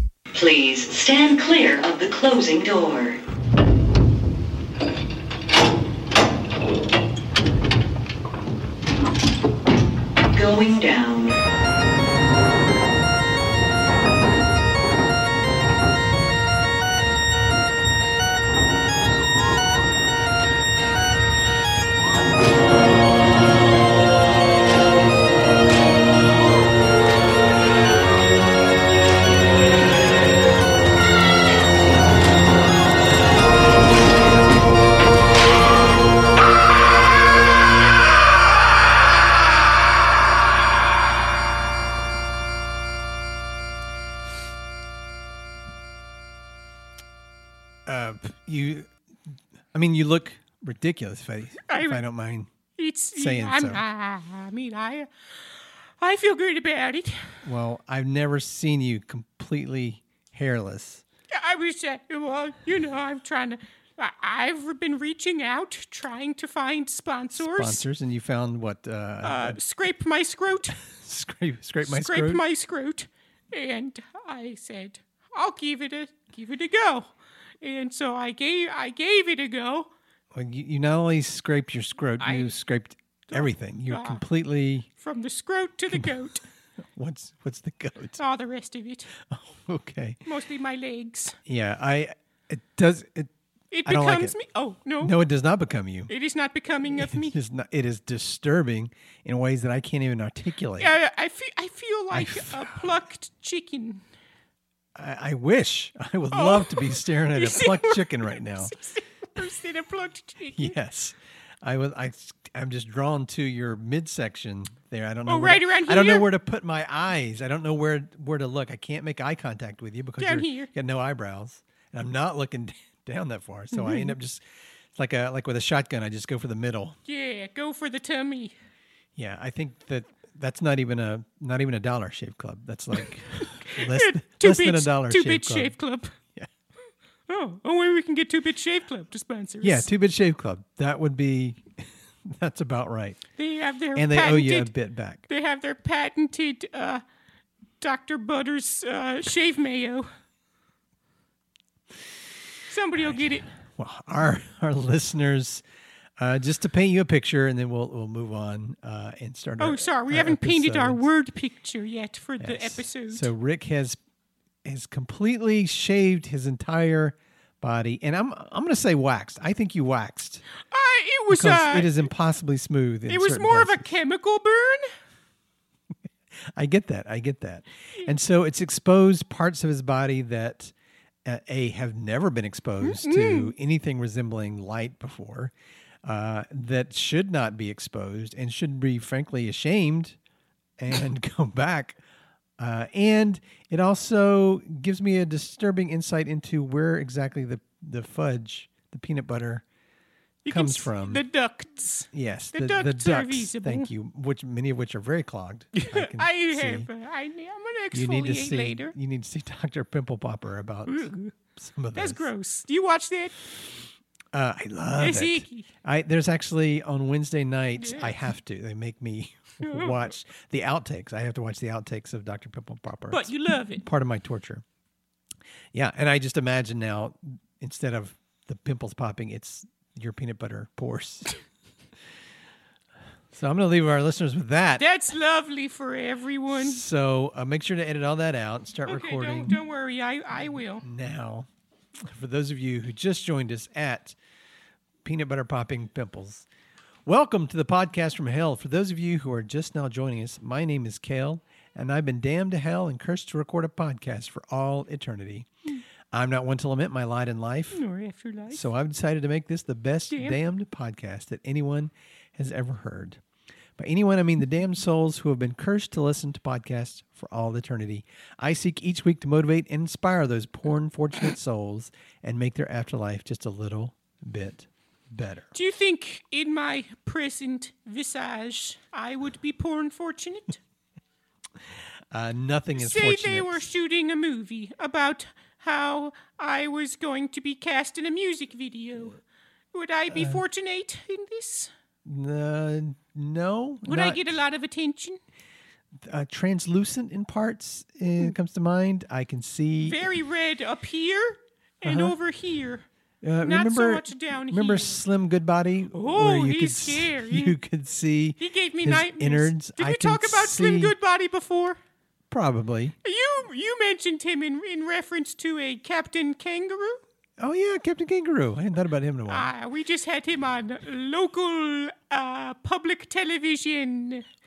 Please stand clear of the closing door. Going down. Uh, you, I mean, you look ridiculous, if I, if I don't mind. It's saying I'm, so. I, I mean, I, I feel good about it. Well, I've never seen you completely hairless. I was, uh, well, you know, I'm trying to. I- I've been reaching out, trying to find sponsors. Sponsors, and you found what? Uh, Uh, scrape my scrote. scrape, scrape my scrape scrote? my scrote. And I said, I'll give it a give it a go. And so I gave I gave it a go. Well, you, you not only scraped your scrote, you scraped everything. You're completely From the scrote to the goat. what's what's the goat? All the rest of it. Okay, Mostly my legs. yeah, I it does it. It I don't like becomes it. me. Oh no. No, it does not become you. It is not becoming of me. It is not. It is disturbing in ways that I can't even articulate. I, I feel I feel like a plucked chicken. I, I wish I would love to be staring at a Oh, You see plucked where- chicken right now. Worse than a plucked chicken. Yes, I was. I I'm just drawn to your midsection there. I don't know. Oh, where right to- around I don't know here? where to put my eyes. I don't know where where to look. I can't make eye contact with you because Down you're, here. you got no eyebrows, and I'm not looking down that far. So Mm-hmm. I end up just it's like a like with a shotgun. I just go for the middle. Yeah, go for the tummy. Yeah, I think that that's not even a not even a dollar shave club. That's like less, th- Two less bits, than a dollar two shave bits club. shave club. Yeah. Oh, oh, maybe we can get two bit shave club to sponsor us. Yeah, two bit shave club. That would be. That's about right. They have their And they owe patented, you a bit back. They have their patented uh, Dr. Butters uh, shave mayo. Somebody will get it. well, our our listeners, uh, just to paint you a picture, and then we'll we'll move on uh, and start. Oh, our- sorry, we our haven't painted our episodes. word picture yet for the episode. Uh, So Rick has has completely shaved his entire body, and I'm I'm going to say waxed. I think you waxed uh, it was because uh, it is impossibly smooth. in it was certain more of a places. chemical burn. I get that. I get that. And so it's exposed parts of his body that uh, a have never been exposed to anything resembling light before, uh, that should not be exposed and should be frankly ashamed and go back. Uh, and it also gives me a disturbing insight into where exactly the the fudge, the peanut butter, You can comes see from the ducts. yes, The the, the ducts are ducts. Thank visible. you. Which many of which are very clogged. I, can I see have. uh, I, I'm gonna exfoliate you need to see later. you need to see Doctor Pimple Popper about s- some of That's this. gross. Do you watch that? Uh, I love It's it. icky. I there's actually on Wednesday nights I have to. They make me watch the outtakes. I have to watch the outtakes of Doctor Pimple Popper. But you love it. part of my torture. Yeah, and I just imagine now instead of the pimples popping, it's your peanut butter pores. so I'm going to leave our listeners with that. That's lovely for everyone. So uh, make sure to edit all that out and start Okay, recording. Mm. don't don't worry. I I will. now for those of you who just joined us at peanut butter popping pimples welcome to the podcast from hell for those of you who are just now joining us my name is kale and i've been damned to hell and cursed to record a podcast for all eternity i'm not one to lament my lot in life Nor afterlife. so I've decided to make this the best Damn. damned podcast that anyone has ever heard. By anyone, I mean the damned souls who have been cursed to listen to podcasts for all eternity. I seek each week to motivate and inspire those poor, unfortunate souls and make their afterlife just a little bit better. Do you think in my present visage I would be poor and fortunate? Uh, nothing is Say fortunate. they were shooting a movie about how I was going to be cast in a music video. Would I be fortunate in this? Uh, no. Would I not- get a lot of attention? uh, translucent in parts uh, comes to mind. I can see. Very red up here and Uh-huh. over here. uh, not remember, so much down Remember here. Slim Goodbody? Oh, where you could he's s- scary. You could see. He gave me his nightmares. innards. Did I we can talk about Slim see- Goodbody before? Probably. You you mentioned him in in reference to a Captain Kangaroo. Oh yeah, Captain Kangaroo. I hadn't thought about him in a while. Ah, we just had him on local uh, public television.